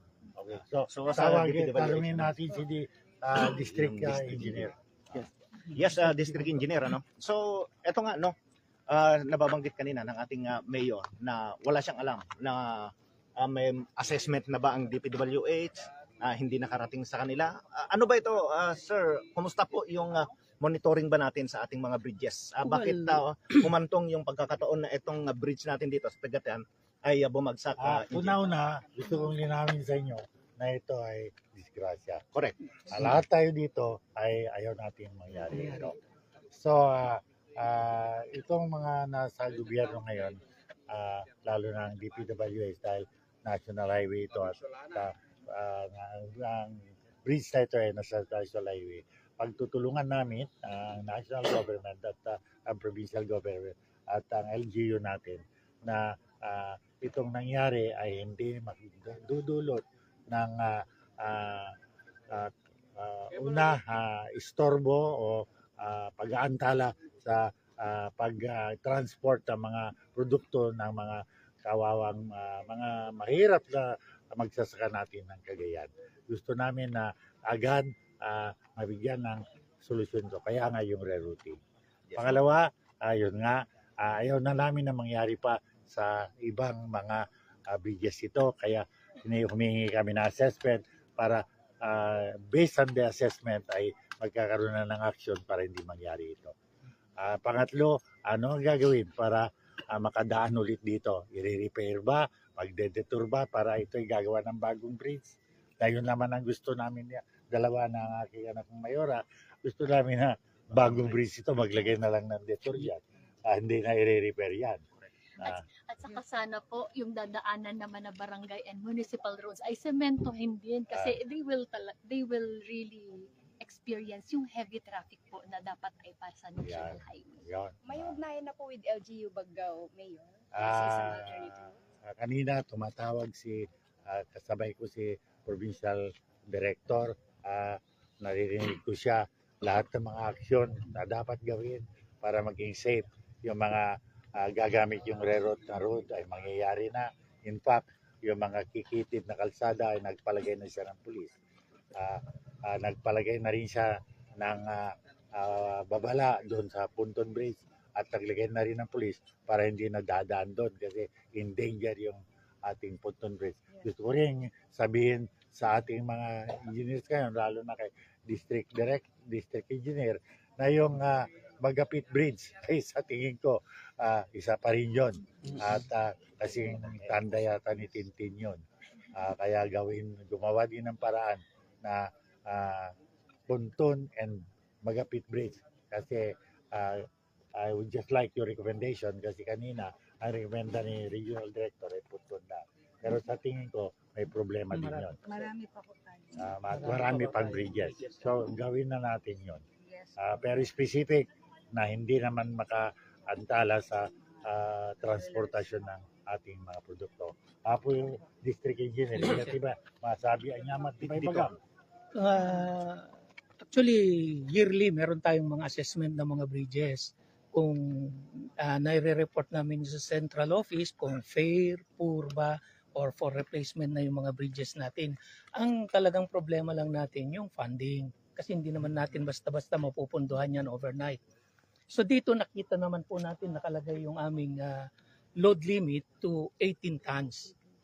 Okay. So, So, sa tawagin, naman. natin si di, district Yung ah, district engineer. Yes, uh, district engineer ano. So, eto nga no. ah, nababanggit kanina ng ating ah, mayor na wala siyang alam na ah, may assessment na ba ang DPWH, ah, hindi nakarating sa kanila. Ah, ano ba ito, ah, sir? Kumusta po yung ah, monitoring ba natin sa ating mga bridges? Ah, bakit ah, humantong yung pagkakataon na itong bridge natin dito sa Pagatian ay ah, bumagsak? Ah, engineer? una-una, gusto kong linawin sa inyo na ito ay disgrasya. Correct. Ah, lahat tayo dito ay ayaw natin mangyari ito. So, ah, ah, itong mga nasa gobyerno ngayon, ah, lalo na ang DPWH dahil national highway ito at ah, ah, ang, bridge na ito ay nasa national highway. Pagtutulungan namin ang national government at ah, ang provincial government at ang LGU natin na ah, itong nangyari ay hindi magdudulot ng ah, ah, ah, ah, una ah, istorbo o ah, pag-aantala sa ah, pag-transport ng mga produkto ng mga kawawang ah, mga mahirap na magsasaka natin ng Cagayan. Gusto namin na agad ah, mabigyan ng solusyon to. Kaya nga yung rerouting. Yes. Pangalawa, ayun nga, ah, ayaw na namin na mangyari pa sa ibang mga uh, bridges ito. Kaya humingi kami na assessment para ah, based on the assessment ay magkakaroon na ng action para hindi mangyari ito. Ah, pangatlo, ano ang gagawin para ah, makadaan ulit dito? I-repair ba? Magde-detour ba para ito ay gagawa ng bagong bridge? Na yun naman ang gusto namin ya, dalawa na ang aking anak ng mayora. Gusto namin na bagong bridge ito, maglagay na lang ng detour yan. Ah, hindi na i-repair yan. Ah, At saka sana po yung dadaanan naman na barangay and municipal roads ay sementohin din kasi they will they will really experience yung heavy traffic po na dapat ay pasa national highway. yun. May ugnayan na po with LGU Baggao, Mayor. Kasi sa Ah, ah, kanina tumatawag si ah, kasabay ko si provincial director. Ah, naririnig ko siya. Lahat ng mga aksyon na dapat gawin para maging safe yung mga ah, gagamit yung railroad na road ay mangyayari na. In fact yung mga kikitid na kalsada ay nagpalagay na siya ng pulis. Ah, ah, nagpalagay na rin siya ng ah, ah, babala doon sa Punton Bridge at naglagay na rin ng pulis para hindi na dadaan doon kasi in danger yung ating Ponton Bridge. Gusto ko rin sabihin sa ating mga engineers ngayon, lalo na kay District Direct, District Engineer, na yung ah, Magapit Bridge ay sa tingin ko ah, isa pa rin yun. At uh, kasing tanda yata ni Tintin yun. Ah, kaya gawin, gumawa din ng paraan na ah, Ponton and Magapit Bridge. Kasi ah, I would just like your recommendation kasi kanina ang recommenda ni Regional Director ay Ponton na. Pero sa tingin ko may problema din yun. Marami pa po tayo. Ah, ma- marami pang bridges. So gawin na natin yun. Yes. Ah, pero specific na hindi naman makaantala sa ah, transportasyon ng ating mga produkto. Apo yung district engineer, kasi ba masabi ang yaman, di ba Ah, actually, yearly meron tayong mga assessment ng mga bridges. Kung uh, nire-report namin sa central office kung fair, poor ba, or for replacement na yung mga bridges natin. Ang talagang problema lang natin yung funding. Kasi hindi naman natin basta-basta mapupunduhan yan overnight. So dito nakita naman po natin nakalagay yung aming ah, load limit to 18 tons.